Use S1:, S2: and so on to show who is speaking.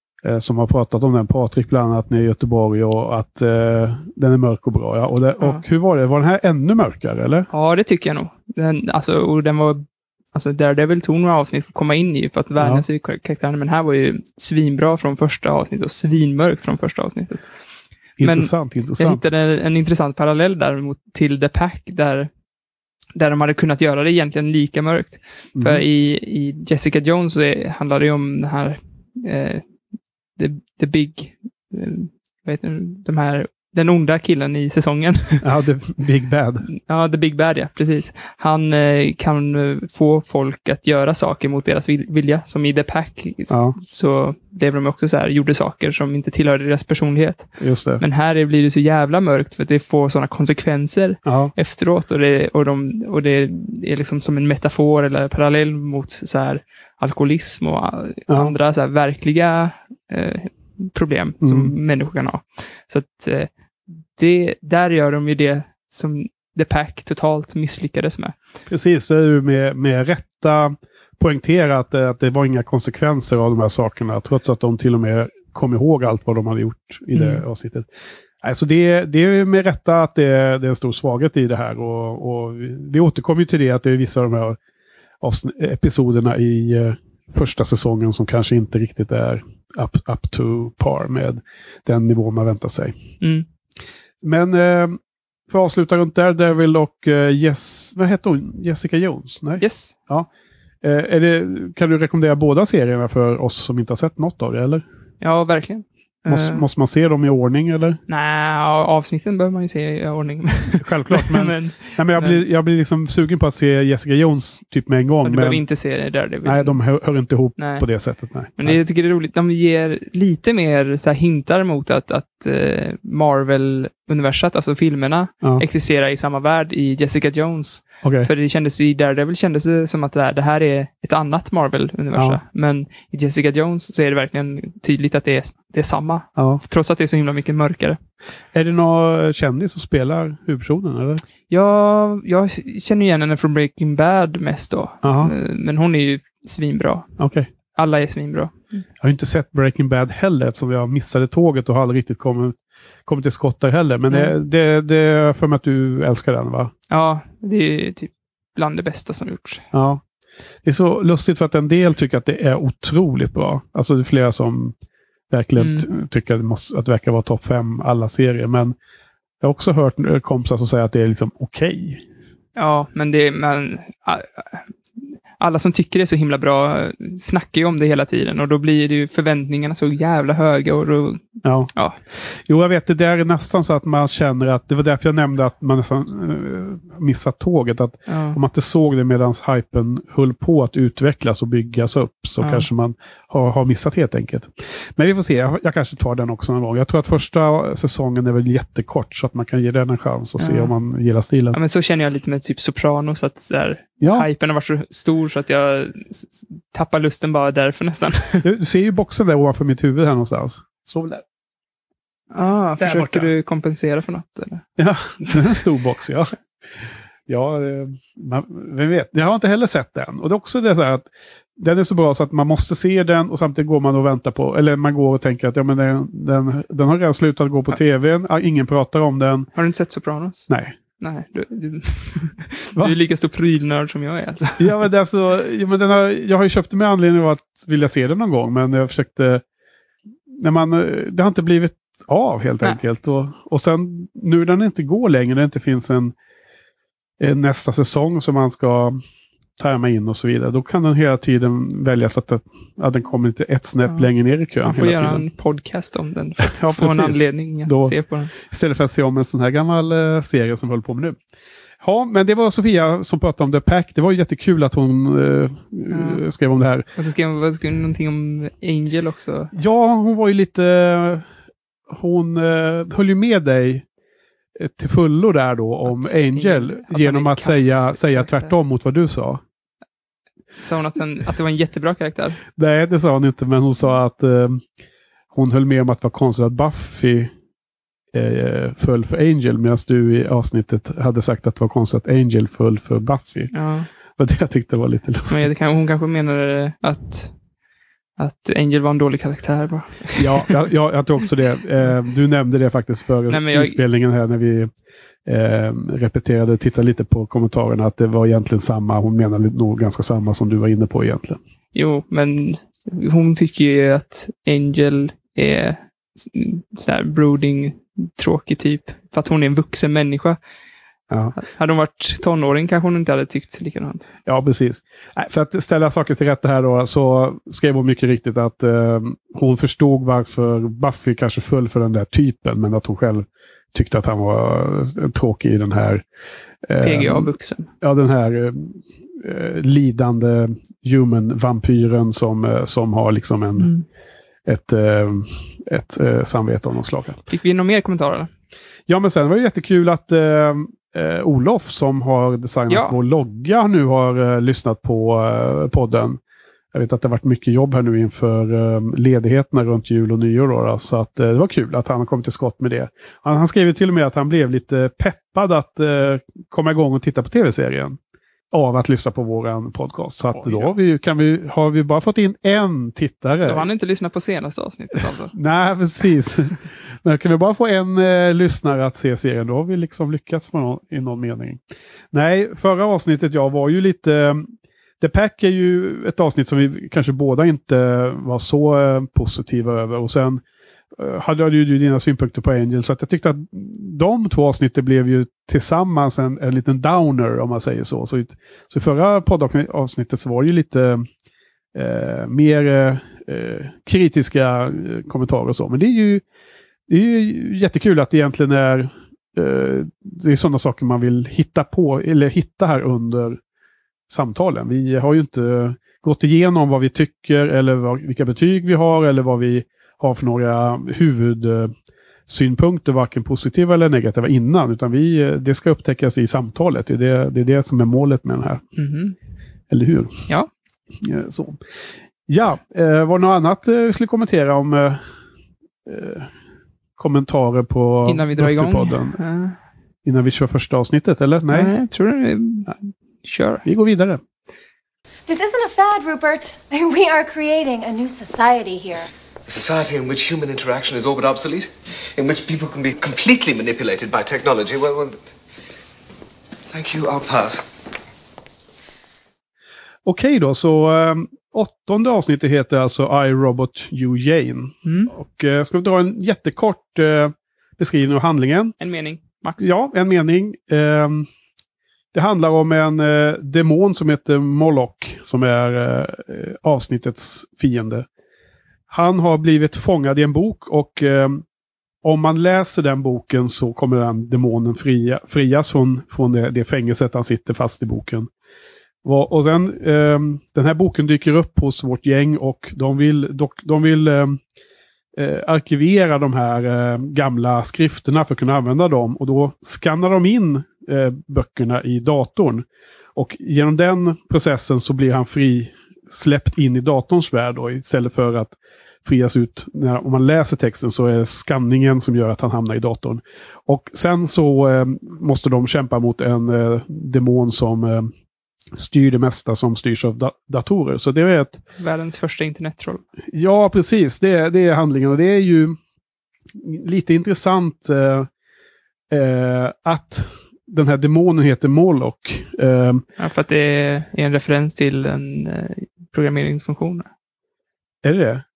S1: Eh, som har pratat om den. Patrik bland annat nere i Göteborg och att eh, den är mörk och bra. Ja. Och, det,
S2: Ja.
S1: och hur var det? Var den här ännu mörkare eller?
S2: Ja, det tycker jag nog. Den, alltså, och den var, alltså Daredevil tog några avsnitt för att komma in i, för att sig vid karaktären. Men här var ju svinbra från första avsnittet och svinmörkt från första avsnittet. Men
S1: Intressant,
S2: Jag
S1: intressant.
S2: hittade en intressant parallell däremot till The Pack, där, där de hade kunnat göra det egentligen lika mörkt.
S1: Mhm.
S2: För i, i Jessica Jones så är, handlar det ju om den här, eh, the, the Big, eh, det, de här, den onda killen i säsongen.
S1: Ja, The Big Bad.
S2: ja, The Big Bad, ja, precis. Han eh, kan eh, få folk att göra saker mot deras vil- vilja. Som i The Pack
S1: Ja.
S2: så blev de också så här, gjorde saker som inte tillhörde deras personlighet.
S1: Just det.
S2: Men här är- blir det så jävla mörkt för att det får sådana konsekvenser
S1: Ja,
S2: efteråt. Och det, och de, och det är liksom som en metafor eller parallell mot så här, alkoholism och
S1: Ja.
S2: andra så här, verkliga problem som
S1: Mm.
S2: människor kan ha. Så att eh, det, där gör de ju det som The Pack totalt misslyckades med.
S1: precis. Det är ju med, med rätta poängterat att det var inga konsekvenser av de här sakerna. Trots att de till och med kom ihåg allt vad de hade gjort i det
S2: Mm.
S1: avsnittet. Alltså det, det är med rätta att det, det är en stor svaghet i det här. Och, och vi, återkommer ju till det att det är vissa av de här episoderna i eh, första säsongen som kanske inte riktigt är up, up to par med den nivå man väntar sig.
S2: Mm.
S1: Men eh, för att avsluta runt där, Devil och eh, Jess, vad heter hon? Jessica Jones? Nej?
S2: Yes.
S1: Eh, är det, kan du rekommendera båda serierna för oss som inte har sett något av det? Eller?
S2: Ja, verkligen.
S1: Måste,
S2: Eh,
S1: måste man se dem i ordning? Eller?
S2: Nej, avsnitten behöver man ju se i ordning.
S1: Självklart, men,
S2: men,
S1: nej, men jag, blir, jag blir liksom sugen på att se Jessica Jones typ med en gång.
S2: du
S1: Men,
S2: behöver inte se det där. Det
S1: nej, de hör, hör inte ihop
S2: Nej.
S1: på det sättet. Nej.
S2: Men det, jag tycker det är roligt, de ger lite mer så hintar mot att, att eh, Marvel-universat, alltså filmerna,
S1: Ja,
S2: existerar i samma värld i Jessica Jones.
S1: okej.
S2: För det kändes i Daredevil kändes det som att det här, det här är ett annat Marvel-universum.
S1: Ja.
S2: Men i Jessica Jones så är det verkligen tydligt att det är, det är samma.
S1: Ja.
S2: Trots att det är så himla mycket mörkare.
S1: Är det någon kändis som spelar huvudpersonen? Eller?
S2: Jag, jag känner igen henne från Breaking Bad mest då.
S1: Jaha,
S2: Eh, Men hon är ju svinbra.
S1: okej.
S2: Alla är svinbra.
S1: Jag har inte sett Breaking Bad heller eftersom jag missade tåget och har aldrig riktigt kommit, kommit till skott där heller. Men det,
S2: Mm.
S1: det, det är för mig att du älskar den va?
S2: Ja, det är typ bland det bästa som gjorts.
S1: Ja. Det är så lustigt för att en del tycker att det är otroligt bra. Alltså det är flera som verkligen
S2: Mm.
S1: tycker att det, måste, att det verkar vara topp fem alla serier. Men jag har också hört kompisar som säger att det är liksom okej.
S2: Ja, men det men, alla som tycker det är så himla bra eh, snackar ju om det hela tiden och då blir det ju förväntningarna så jävla höga och då,
S1: Ja.
S2: ja.
S1: Jo, jag vet. Det där är nästan så att man känner att, det var därför jag nämnde att man nästan uh, missat tåget. Att
S2: ja.
S1: om man inte såg det medan hypen höll på att utvecklas och byggas upp så
S2: Ja.
S1: kanske man har, har missat helt enkelt. Men vi får se, jag, jag kanske tar den också någon gång. Jag tror att första säsongen är väl jättekort så att man kan ge den en chans och se
S2: Ja.
S1: om man gillar stilen.
S2: ja, men så känner jag lite med typ Sopranos, att så här,
S1: Ja,
S2: hypen har varit så stor så att jag tappar lusten bara därför nästan.
S1: du, ser ju boxen där ovanför mitt huvud här någonstans. Så där.
S2: Ah, försöker
S1: borta.
S2: du kompensera för något? Eller?
S1: Ja, det är en stor box, ja. Ja, eh, man, vem vet. Jag har inte heller sett den. Och det är också det så här att den är så bra så att man måste se den och samtidigt går man och väntar på, eller man går och tänker att ja, men den, den, den har redan slutat gå på
S2: Ja.
S1: tv, ingen pratar om den.
S2: Har du inte sett Sopranos?
S1: Nej.
S2: Nej, du, du, du är lika stor prylnörd som jag är. Alltså.
S1: Ja, men alltså, ja, men den har, jag har ju köpt den med anledning av att vilja se den någon gång, men jag försökte... När man, det har inte blivit av helt
S2: Nej.
S1: enkelt. Och, och sen nu när den inte går längre, det inte finns en, en nästa säsong som man ska tarma in och så vidare, då kan den hela tiden väljas att, det- att den kommer inte ett snäpp
S2: Ja.
S1: längre ner i kön
S2: Man får göra
S1: tiden.
S2: en podcast om den för att
S1: Ja,
S2: få en anledning att
S1: Då-
S2: se på den.
S1: Istället för att se om en sån här gammal eh, serie som vi håller på med nu. Ja, men det var Sofia som pratade om The Pack. Det var ju jättekul att hon eh,
S2: Ja.
S1: skrev om det här.
S2: Och så skrev hon skrev någonting om Angel också.
S1: Ja, hon var ju lite... Hon eh, höll ju med dig till fullo där då om
S2: Att
S1: Angel
S2: att
S1: genom att
S2: kass
S1: säga, säga tvärtom mot vad du sa.
S2: Sa hon att, den, att det var en jättebra karaktär?
S1: Nej, det sa hon inte, men hon sa att eh, hon höll med om att det var konstigt att Buffy eh, föll för Angel, medan du i avsnittet hade sagt att det var konstigt att Angel föll för Buffy.
S2: Ja.
S1: Och det jag tyckte var lite lustigt.
S2: Men det kan, hon kanske menade att, att Angel var en dålig karaktär bara.
S1: Ja, jag, jag, jag tror också det. Eh, du nämnde det faktiskt för
S2: Nej, jag-
S1: inspelningen här när vi eh, repeterade, tittade lite på kommentarerna, att det var egentligen samma. Hon menade nog ganska samma som du var inne på egentligen.
S2: Jo, men hon tycker ju att Angel är så här brooding, tråkig typ. För att hon är en vuxen människa.
S1: Ja,
S2: Hade hon varit tonåring kanske hon inte hade tyckt likadant.
S1: ja precis. För att ställa saker till rätta här då, så skrev hon mycket riktigt att eh, hon förstod varför Buffy kanske föll för den där typen, men att hon själv tyckte att han var eh, tråkig i den här eh,
S2: PGA-vuxen.
S1: ja, den här eh, lidande human-vampyren som, eh, som har liksom en,
S2: Mm.
S1: ett, eh, ett eh, samvete av något slag.
S2: Fick vi några mer kommentarer?
S1: Ja, men sen var det jättekul att eh, eh, Olof som har designat
S2: Ja.
S1: vår logga nu har eh, lyssnat på eh, podden. Jag vet att det har varit mycket jobb här nu inför eh, ledigheterna runt jul och nyår. Då, då, så att, eh, det var kul att han har kommit till skott med det. Han, han skrev till och med att han blev lite peppad att eh, komma igång och titta på tv-serien. Av att lyssna på våran podcast. Så att
S2: Oj,
S1: då
S2: ja.
S1: har vi, kan vi, har vi bara fått in en tittare.
S2: Då har han inte lyssnat på senaste avsnittet alltså.
S1: Nej, precis. Men kan vi bara få en eh, lyssnare att se serien, då har vi liksom lyckats med någon, i någon mening. Nej, förra avsnittet jag var ju lite... The Pack är ju ett avsnitt som vi kanske båda inte var så eh, positiva över. Och sen eh, hade du ju dina synpunkter på Angel, så att jag tyckte att de två avsnitten blev ju tillsammans en, en liten downer, om man säger så. Så, i- så förra poddavsnittet så var det ju lite eh, mer eh, eh, kritiska eh, kommentarer och så. Men det är ju, det är ju jättekul att det egentligen är, eh, det är sådana saker man vill hitta på, eller hitta här under samtalen. Vi har ju inte gått igenom vad vi tycker eller vad, vilka betyg vi har eller vad vi har för några huvudsynpunkter, varken positiva eller negativa innan, utan vi, det ska upptäckas i samtalet. Det är det, det är det som är målet med den här.
S2: Mhm.
S1: Eller hur?
S2: Ja.
S1: Eh, Så. Ja, eh, var det något annat eh, vi skulle kommentera om kommentarer på
S2: Innan vi drar igång.
S1: Buffy-podden?
S2: Ja.
S1: Innan vi kör första avsnittet, eller? Nej,
S2: Nej, jag tror det. Kör.
S1: vi går vidare.
S3: This isn't a fad, Rupert. We are creating a new society here.
S4: A society in which human interaction is all but obsolete, in which people can be completely manipulated by technology. Well, well thank you. I'll pass.
S1: Okej då, så eh, åttonde avsnittet heter alltså I, Robot, You, Jane.
S2: Mm.
S1: Och eh, ska vi dra en jättekort eh, beskrivning av handlingen.
S2: En mening, max.
S1: Ja, en mening. Ehm, det handlar om en eh, demon som heter Moloch, som är eh, avsnittets fiende. Han har blivit fångad i en bok och eh, om man läser den boken så kommer den demonen fria, frias från, från det, det fängelset han sitter fast i boken. Och, sen, eh, den här boken dyker upp hos vårt gäng och de vill, dock, de vill eh, eh, arkivera de här eh, gamla skrifterna för att kunna använda dem. Och då skannar de in eh, böckerna i datorn. Och genom den processen så blir han fri släppt in i datorns värld då, istället för att frias ut. När, om man läser texten så är det skanningen som gör att han hamnar i datorn. Och sen så eh, måste de kämpa mot en eh, demon som eh, styr det mesta som styrs av da datorer. Så det är ett...
S2: Världens första internettroll.
S1: Ja, precis. Det, det är handlingen. Och det är ju lite intressant eh, eh, att den här demonen heter Moloch. Eh,
S2: Ja, för att det är en referens till en eh, programmeringsfunktion.
S1: är det det?